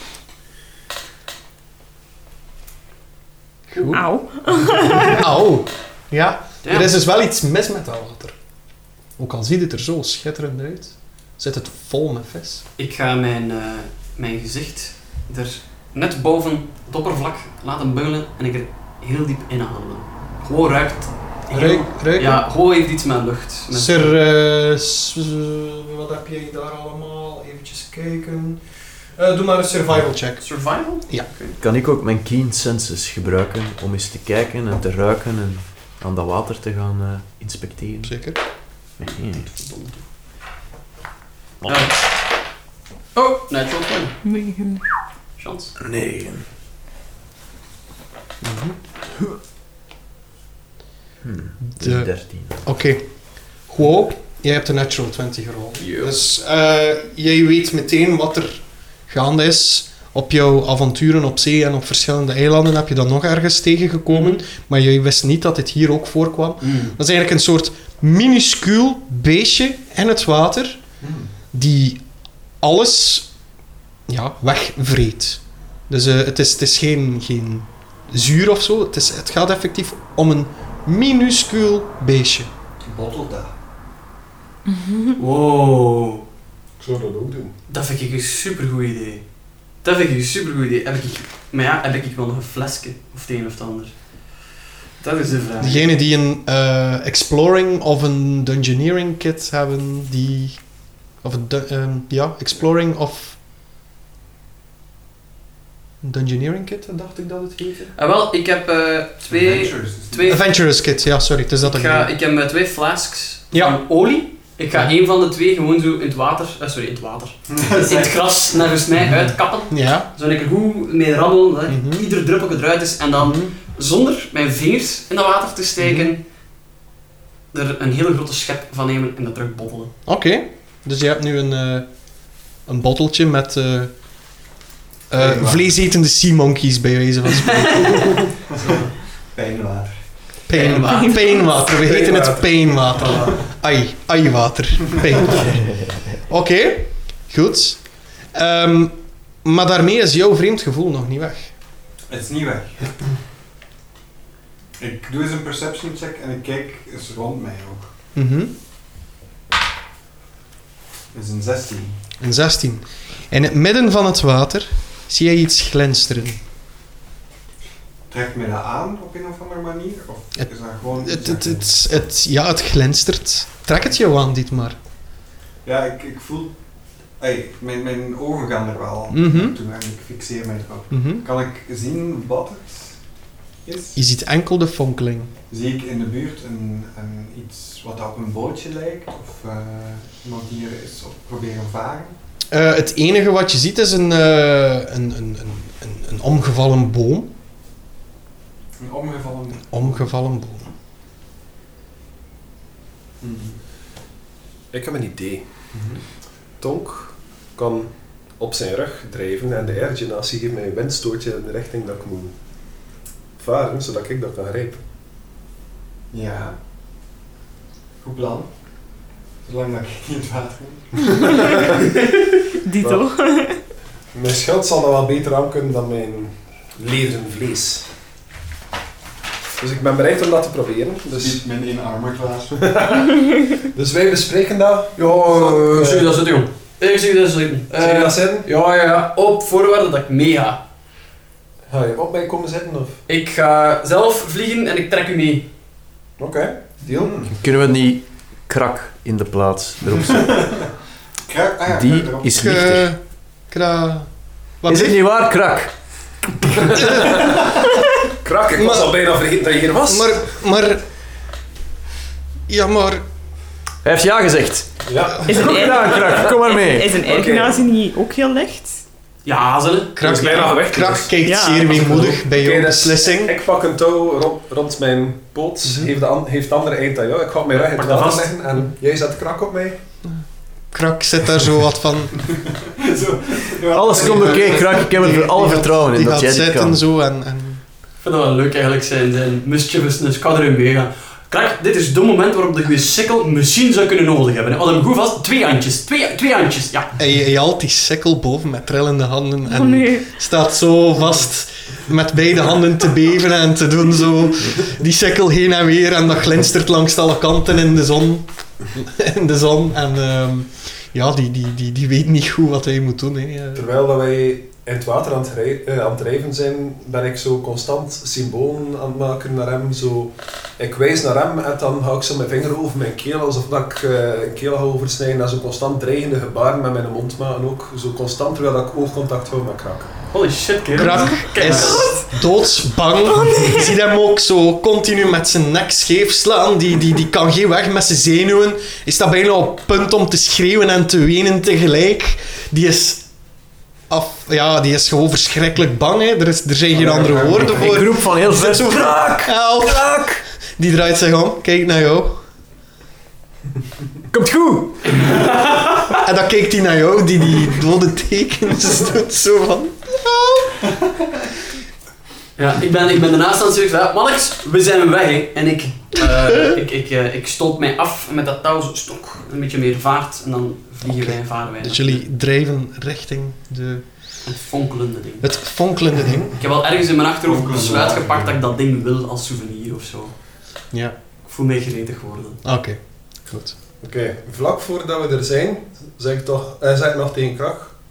Goed. Auw. Auw. Ja. Ja. Er is dus wel iets mis met dat water. Ook al ziet het er zo schitterend uit, zit het vol met vis. Ik ga mijn, eh, mijn gezicht er net boven het oppervlak laten bungelen en ik er heel diep inademen. Gewoon ruikt... heel- Ruik, ruik. Ja, gewoon heeft iets met lucht. Met- Sir, eh, s- s- wat heb jij daar allemaal? Even kijken. Eh, doe maar een survival check. Survival? Kan ik ook mijn keen senses gebruiken om eens te kijken en te ruiken en aan dat water te gaan eh, inspecteren? Zeker. Nee. Ja. Oh, net zo fijn. Negen. Chance. Nee. De- 13. Oké. Gewoon, jij hebt de natural 20 gerold. Ja. Dus eh, jij weet meteen wat er gaande is. Op jouw avonturen op zee en op verschillende eilanden heb je dat nog ergens tegengekomen. Mhm. Maar jij wist niet dat dit hier ook voorkwam. Dat is eigenlijk een soort minuscuul beestje in het water die alles ja, wegvreet. Dus eh, het is, het is geen, geen zuur of zo. Het, is, het gaat effectief om een minuscuul beestje. Bottle dat. Wow. Ik zou dat ook doen. Dat vind ik een supergoed idee. Dat vind ik een supergoed idee. Heb ik, maar ja, heb ik wel nog een flesje? Of het een of het ander? Dat is de vraag. Degenen die een eh, exploring of een dungeoneering kit hebben, die... Of een dun- ehm, ja, exploring of... Een dungeoneering kit, dacht ik dat het heette. Ah, wel, ik heb eh, twee... twee Adventurous kit, ja, sorry. Het is dat ik, ook ga, ik heb eh, twee flasks Ja. van olie. Ik ga één van de twee gewoon zo in het water... eh, sorry, in het water. in het gras, volgens mij, uitkappen. Ja. Zodat ik er goed mee rammel, dat Mhm. ieder druppeltje eruit is. En dan, zonder mijn vingers in dat water te steken, er een hele grote schep van nemen en dat terug bobbelen. Oké, dus je hebt nu een, eh een botteltje met eh eh, Pijnwater. vleesetende sea monkeys bij wijze van spreken. Pijnwater. Pijnwater. Pijnwater, we heten het pijnwater. Ai, ai water. Pijn. Oké, goed. Ehm, maar daarmee is jouw vreemd gevoel nog niet weg. Het is niet weg. Ik doe eens een perception check en ik kijk eens rond mij ook. Mhm. Het is een 16. Een 16. In het midden van het water zie je iets glinsteren. Trekt mij dat aan op een of andere manier? Of Het- is dat gewoon... Het, het, het, het- ja, het glinstert. Trek het jou aan, dit maar. Ja, ik, ik voel... Ey, mijn, mijn ogen gaan er wel Mhm. naartoe en ik fixeer mij erop. Mhm. Kan ik zien wat het Je is? ziet enkel de fonkeling. Zie ik in de buurt een, een, iets wat op een bootje lijkt? Of eh, iemand die er is op proberen varen? Eh, het enige wat je ziet is een, eh, een, een, een, een, een omgevallen boom. Een omgevallen... Omgevallen boom. Mhm. Ik heb een idee. Tonk kan op zijn rug drijven en de airgenatie geeft mij een windstootje in de richting dat ik moet varen, zodat ik dat kan grijpen. Ja. Goed plan. Zolang dat ik niet in het water moet. Dito. Mijn schild zal dat wel beter aan kunnen dan mijn leren vlees. Dus ik ben bereid om dat te proberen. Dus, Niet mijn in armor class. dus wij bespreken dat. Ja, Oh, eh, ik zie dat zitten, jong. Ik zie dat zitten. zie je Eh, dat zitten? ja, ja, ja. Op voorwaarde dat ik mee ga. Ga je op mij komen zitten of? Ik ga zelf vliegen en ik trek u mee. Oké, deal. Kunnen we niet krak in de plaats erop zetten? Kruip, ah ja, Die kruip erop. is lichter. Kra. kra- eh, Wat Is het zeg- niet waar, krak? Krak, ik was Maar- al bijna vergeten dat je hier was. Maar, maar... Ja, maar... Hij heeft ja gezegd. Ja, Is een Goed air- gedaan, krak. Kom maar mee. Is een airgenatie niet ook heel licht? Ja, zullen. dat is bijna gewicht. Krak kijkt Ja. zeer weemoedig bij Oké, jouw dat is- beslissing. Ik pak een touw rond, rond mijn poot, heeft, de an- heeft de andere eind aan jou. Ik ga op mijn rug in het Mhm. Pak dat water vast. Mhm. leggen en jij zet krak op mij. Krak zit daar zo wat van... Alles komt oké, krak. Ik heb er voor alle vertrouwen in Die dat gaat jij dit kan. zitten zo en... en Ik vind dat wel leuk eigenlijk, zijn, zijn mischievousness. Ik ga erin meegaan. Krak, dit is het moment waarop de goede sikkel misschien zou kunnen nodig hebben. hè. Had hem goed vast. Twee handjes. Twee, twee handjes, ja. hij, hij haalt die sekkel boven met trillende handen en Oh nee. staat zo vast met beide handen te beven en te doen zo. Die sekkel heen en weer en dat glinstert langs alle kanten in de zon. In de zon en ehm, ja, die, die, die, die weet niet goed wat hij moet doen. Hè. Terwijl dat wij in het water aan het, rij- eh, aan het drijven zijn, ben ik zo constant symbolen aan het maken naar hem. Zo, ik wijs naar hem en dan hou ik zo mijn vinger over mijn keel, alsof dat ik eh, een keel ga oversnijden. En zo constant dreigende gebaren met mijn mond maken ook. Zo constant, terwijl dat ik oogcontact hou met krak. Holy shit, kerel. Krak Kijk, is doodsbang. Ziet hem ook zo continu met zijn nek scheef slaan. Die, die, die kan geen weg met zijn zenuwen. Hij staat bijna op punt om te schreeuwen en te wenen tegelijk. Die is... Af, ja, die is gewoon verschrikkelijk bang. Hè. Er, is, er zijn geen andere woorden Oh, Ik voor. roep van heel ver. zo- Krak! Help! Krak! Die draait zich om. Kijk naar jou. Komt goed! En dan kijkt hij naar jou, die die dode tekens doet. Zo van... Ja, ik ben, ik ben daarnaast aan het zeggen, ja, mannetjes, we zijn weg, hè. En ik, eh, ik, ik, eh, ik stoot mij af en met dat touw zo stok, een beetje meer vaart. En dan vliegen wij en varen wij. Dus jullie drijven richting de, Het fonkelende ding. het fonkelende ding. Ik heb al ergens in mijn achterhoofd het besluit gepakt dat ik dat ding wil als souvenir of zo. Ja. Ik voel mij gretig worden. Oké, goed. Oké, vlak voordat we er zijn, zeg ik, toch, eh, zeg ik nog tegen krak.